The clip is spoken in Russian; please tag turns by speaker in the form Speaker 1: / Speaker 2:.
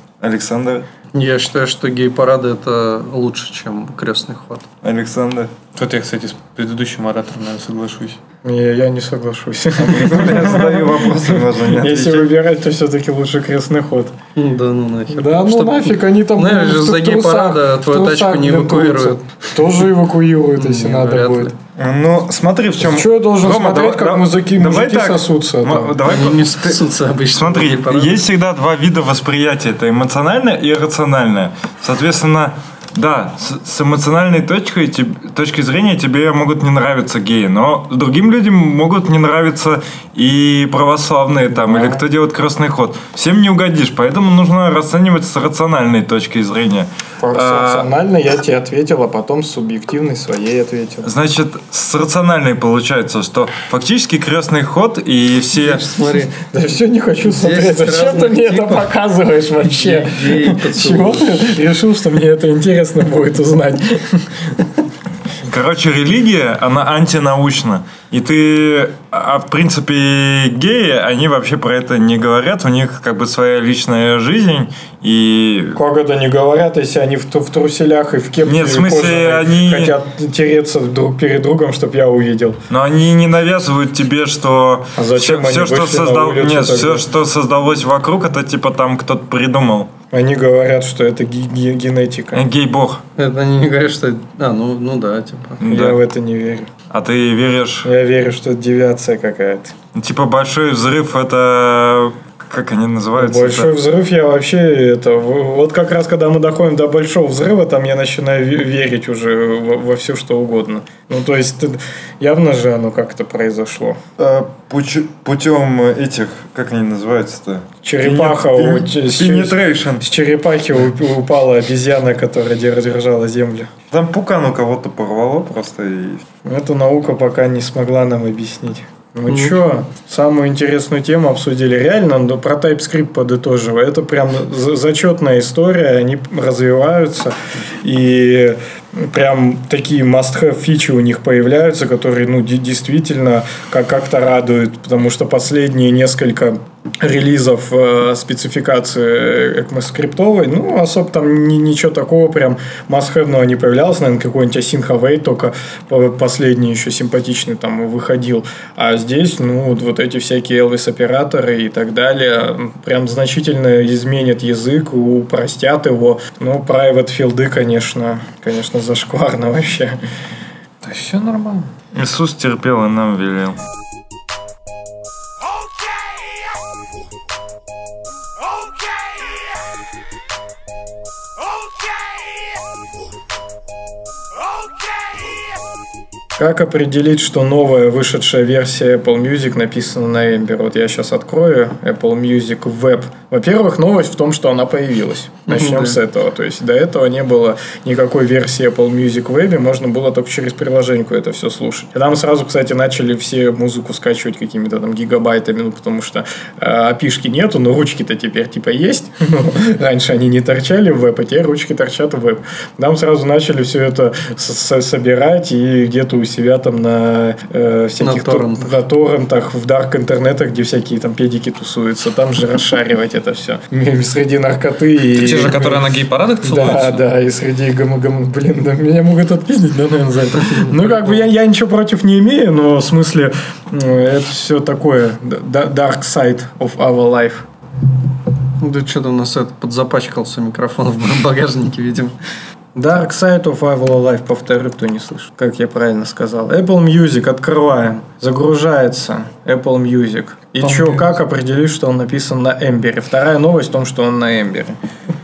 Speaker 1: Александр?
Speaker 2: Я считаю, что гей-парады это лучше, чем крестный ход.
Speaker 1: Александр?
Speaker 3: Тут я, кстати, с предыдущим оратором, наверное, соглашусь.
Speaker 4: Я, я не
Speaker 1: А,
Speaker 4: соглашусь.
Speaker 1: Я задаю вопросы, можно не
Speaker 4: Если
Speaker 1: отвечать.
Speaker 4: выбирать, то все-таки лучше крестный ход.
Speaker 2: Ну Да ну нахер.
Speaker 4: Да ну
Speaker 2: Чтоб-
Speaker 4: нафиг, они там
Speaker 2: Знаешь,
Speaker 4: ну, в
Speaker 2: за
Speaker 4: трусах-
Speaker 2: гей-парада
Speaker 4: в
Speaker 2: твою
Speaker 4: трусах,
Speaker 2: тачку не
Speaker 4: блин,
Speaker 2: эвакуируют.
Speaker 4: трутся. Тоже эвакуируют, если
Speaker 2: Не,
Speaker 4: надо
Speaker 2: вряд ли.
Speaker 4: будет.
Speaker 1: Ну, смотри, в чем...
Speaker 4: Чё я должен смотреть, как мужики-
Speaker 1: давай
Speaker 4: мужики сосутся
Speaker 1: Ма-
Speaker 4: там?
Speaker 1: Давай,
Speaker 2: Они не
Speaker 1: ты-
Speaker 2: сосутся обычно.
Speaker 1: Смотри,
Speaker 2: гей-парады.
Speaker 1: есть всегда два вида восприятия. Это эмоциональное и рациональное. Соответственно, да, с, с эмоциональной точкой, теб- точки зрения тебе могут не нравиться геи, но другим людям могут не нравиться и православные там, или кто делает крестный ход. Всем не угодишь, поэтому нужно расценивать с рациональной точки зрения. А,
Speaker 4: Рационально я тебе ответил, а потом с субъективной своей ответил.
Speaker 1: Значит, с рациональной получается, что фактически крестный ход и все...
Speaker 2: Смотри,
Speaker 4: Да все не хочу смотреть. Зачем ты
Speaker 2: разных
Speaker 4: мне это
Speaker 2: типов.
Speaker 4: показываешь вообще?
Speaker 2: гей
Speaker 4: Чего
Speaker 2: поцелуй.
Speaker 4: ты решил, что мне это интересно будет узнать?
Speaker 1: Короче, религия, она антинаучна. И ты... А в принципе, геи, они вообще про это не говорят. У них как бы своя личная жизнь. И...
Speaker 4: Как это не говорят, если они в, ту- в труселях и в кепке
Speaker 1: Нет, в смысле,
Speaker 4: кожаной
Speaker 1: они-
Speaker 4: хотят тереться друг перед другом, чтобы я увидел.
Speaker 1: Но они не навязывают тебе, что...
Speaker 4: А зачем
Speaker 1: все,
Speaker 4: они
Speaker 1: что
Speaker 4: вышли на
Speaker 1: создал...
Speaker 4: улицу
Speaker 1: Нет,
Speaker 4: тогда?
Speaker 1: все, что создалось вокруг, это типа там кто-то придумал.
Speaker 4: Они говорят, что это ге- ге-
Speaker 1: Э,
Speaker 4: генетика.
Speaker 1: Гей-бог.
Speaker 2: Это они не говорят, что... А, ну, ну да, типа.
Speaker 1: Да.
Speaker 4: Я в это не верю.
Speaker 1: А ты веришь...
Speaker 4: Я верю, что это девиация какая-то.
Speaker 1: Типа большой взрыв это... Как они называются?
Speaker 4: Большой взрыв я вообще это в- вот как раз когда мы доходим до большого взрыва, там я начинаю ве- верить уже во, во все что угодно. Ну то есть ты- явно же оно как-то произошло.
Speaker 1: путем А, этих, как они называются-то?
Speaker 4: Черепаха у- ч- с-
Speaker 1: Penetration.
Speaker 4: С черепахи у- упала обезьяна, которая держала землю.
Speaker 1: Там пукан у кого-то порвало просто и...
Speaker 4: Эта наука пока не смогла нам объяснить. Ну чё, самую интересную тему обсудили. Реально, ну, про TypeScript подытоживаю. Это прям за- зачетная история, они развиваются, и прям такие must-have фичи у них появляются, которые ну, де- действительно как- как-то радуют, потому что последние несколько релизов э, спецификации э, ECMAScript'овой, ну, особо там ни- ничего такого прям масхевного не появлялось, наверное, какой-нибудь Async Await только по- последний еще симпатичный там выходил, а здесь, ну, вот, вот эти всякие Elvis-операторы и так далее, м, прям значительно изменят язык, упростят его, ну, private филды, конечно, конечно, зашкварно вообще.
Speaker 3: Да все нормально.
Speaker 1: Иисус терпел и нам велел.
Speaker 5: Okay. Okay. Okay.
Speaker 4: Как определить, что новая вышедшая версия Apple Music написана на Ember? Вот я сейчас открою Apple Music Web. Во-первых, новость в том, что она появилась. Начнем
Speaker 2: да.
Speaker 4: с этого. То есть до этого не было никакой версии Apple Music Web, и можно было только через приложеньку это все слушать. И там сразу, кстати, начали все музыку скачивать какими-то там гигабайтами, ну, потому что э, API-шки нету, но ручки-то теперь типа есть. Ну, Раньше они не торчали в веб, а теперь ручки торчат в веб. Там сразу начали все это с- с- собирать и где-то у себя там на э, всяких
Speaker 2: На торрентах.
Speaker 4: тор- на торрентах, в дарк интернетах, где всякие там педики тусуются, там же расшаривать это все. Среди наркоты и...
Speaker 3: Те же, которые на гей-парадах
Speaker 4: Да,
Speaker 3: целуются?
Speaker 4: да, и среди гам гам- блин, да меня могут отпиздить, да, наверное, за это. Ну, как бы я, я ничего против не имею, но в смысле, м, это все такое, да- да- dark side of our life.
Speaker 2: Ну, Да что-то у нас это подзапачкался микрофон в багажнике, видимо.
Speaker 4: Dark Side of Evil Alive, повторю, кто не слышит. Как я правильно сказал. Apple Music, открываем. Загружается Apple Music. И чё, как определить, что он написан на Эмбере? Вторая новость в том, что он на Эмбере.